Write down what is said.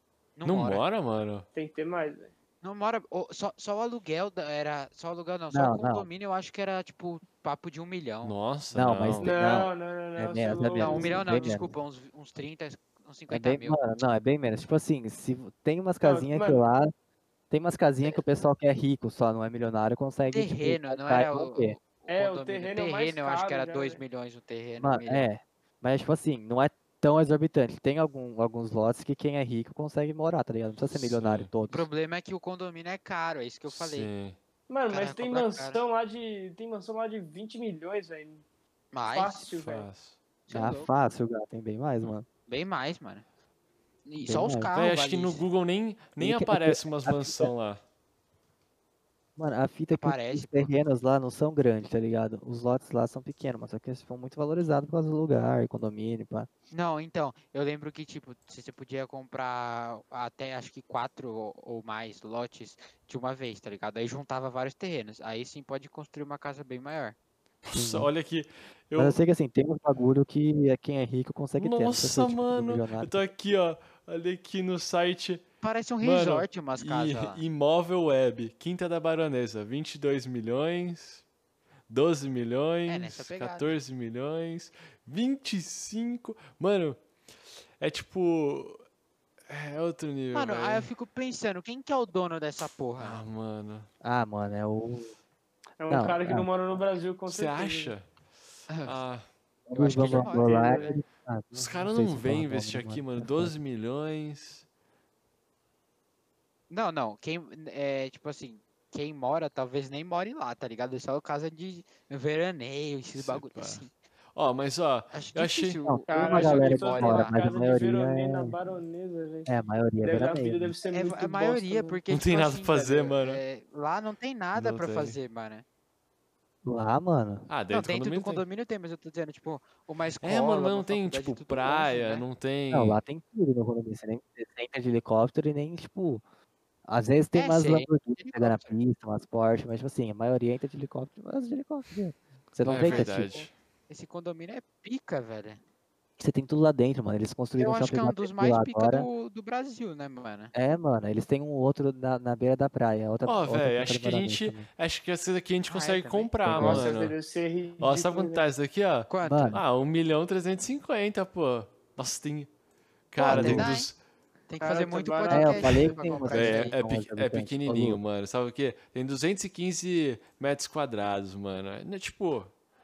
Não, Não mora. mora, mano? Tem que ter mais, velho. Não mora. ô, só, só o aluguel da- era. Só o aluguel não. Só Não, o não. condomínio eu acho que era, tipo, papo de um milhão. Não, Nossa, Não, mas não. tem- Não, não, não, não. É você menos, é louco. menos. um milhão não, bem desculpa. Uns, uns 30, uns É 50 bem, mil. mano, não, é bem menos. Tipo assim, se vo- tem umas casinhas que mano. lá. Tem umas casinhas que o pessoal que é rico só, não é milionário, consegue. tipo, Terreno, não comprar e era o. manter. É, o condomínio. terreno é o terreno mais eu acho que caro era já, 2 né? milhões o terreno. um Mano, milhão. é. Mas, tipo assim, não é tão exorbitante. Tem algum, alguns lotes que quem é rico consegue morar, tá ligado? Não precisa ser milionário Sim. O todos. problema é que o condomínio é caro, é isso que eu falei. Sim. Mano, Caralho, mas tem cobra mansão lá de. Tem mansão lá de 20 milhões, velho. Mas. Fácil, velho. Fácil. cê é ah, louco. fácil, gato, tem bem mais, mano. Bem mais, mano. E Bem só os mais. carros. Véi, acho que Ah, vale no isso. Google nem, nem Ele que- aparece umas a fita- mansão lá. Mano, a fita é que os- Aparece, os pô. terrenos lá não são grandes, tá ligado? Os lotes lá são pequenos, mas só que eles são muito valorizados por causa do lugar, condomínio, pá. Não, então, eu lembro que, tipo, se você podia comprar até acho que quatro ou, ou mais lotes de uma vez, tá ligado? Aí juntava vários terrenos. Aí sim pode construir uma casa bem maior. Nossa, Uhum. olha aqui. Eu, Mas eu sei que assim, tem um bagulho que é quem é rico consegue ter. não precisa Nossa, ser, tipo, mano. Eu milionário. tô aqui, ó. Olha aqui no site Parece um Mano, resort umas i- casas lá. Imóvel Web, Quinta da Baronesa, 22 milhões, 12 milhões, nessa pegada. 14 milhões, 25. Mano, é tipo. É outro nível. Mano, aí eu velho. fico pensando, quem que é o dono dessa porra? Ah, mano. Ah, mano, é o. É um Não, cara que é. não mora no Brasil, com Você certeza. acha? Ah, Eu acho que ele Vamos mora. pode, lá. né? Ah, os caras sei não se vêm fala investir nome, aqui, mano. É 12 milhões. Não, não, quem, é, tipo assim, quem mora talvez nem more lá, tá ligado? É só casa de veraneio, esses Se bagulho pá. assim. Ó, mas ó, Acho Eu achei- difícil Não, o- Tem uma Caralho, alguém galera que que só more tem mora, lá. uma mas a casa de maioria veronês na é- baronesa, velho. É, a maioria é né? Deve- a vida veraneio. deve ser É, muito a maioria, bosta, né? velho. porque Não tipo tem nada assim, pra fazer, velho, mano. é, lá não tem nada Não pra tem. fazer, mano. Lá, mano. ah, Não, dentro, dentro do do condomínio. condomínio tem, mas eu tô dizendo, tipo, uma tem. escola. É, mano, uma mas não tem, faculdade, tipo, tudo longe, praia, né? não tem. Não, lá tem tudo no condomínio. Você nem você senta de helicóptero e nem, tipo, Às vezes tem É, umas sim, Lamborghini pegando na helicóptero. pista, umas Porsche, mas tipo assim, a maioria entra de helicóptero, mas de helicóptero. Você não é vê que é tipo, verdade. Esse condomínio é pica, velho. você tem tudo lá dentro, mano. Eles construíram Eu um acho shopping que é um lá dos dentro mais lá pica agora. do, do Brasil, né, mano? É, mano, eles têm um outro na, na beira da praia. Outra, Ó, outra véi, pra acho que a morar gente- dentro também. Acho que essa daqui a gente Ah, é, consegue também. comprar, Nossa, mano. velho, isso é ridículo. Ó, sabe quanto tá isso daqui, ó? Quanto? Mano, Ah, 1 milhão 350, pô. Nossa, tem. Cara, Pô, tem dá, uns. Tem que Cara, fazer tá muito barato. podcast. É, eu falei que pra tem comprar umas isso É, aí. gente, é, não, pequ- mas eu é tenho, pequenininho, falou. mano. Sabe o quê? Tem 215 metros quadrados, mano. É, né, tipo,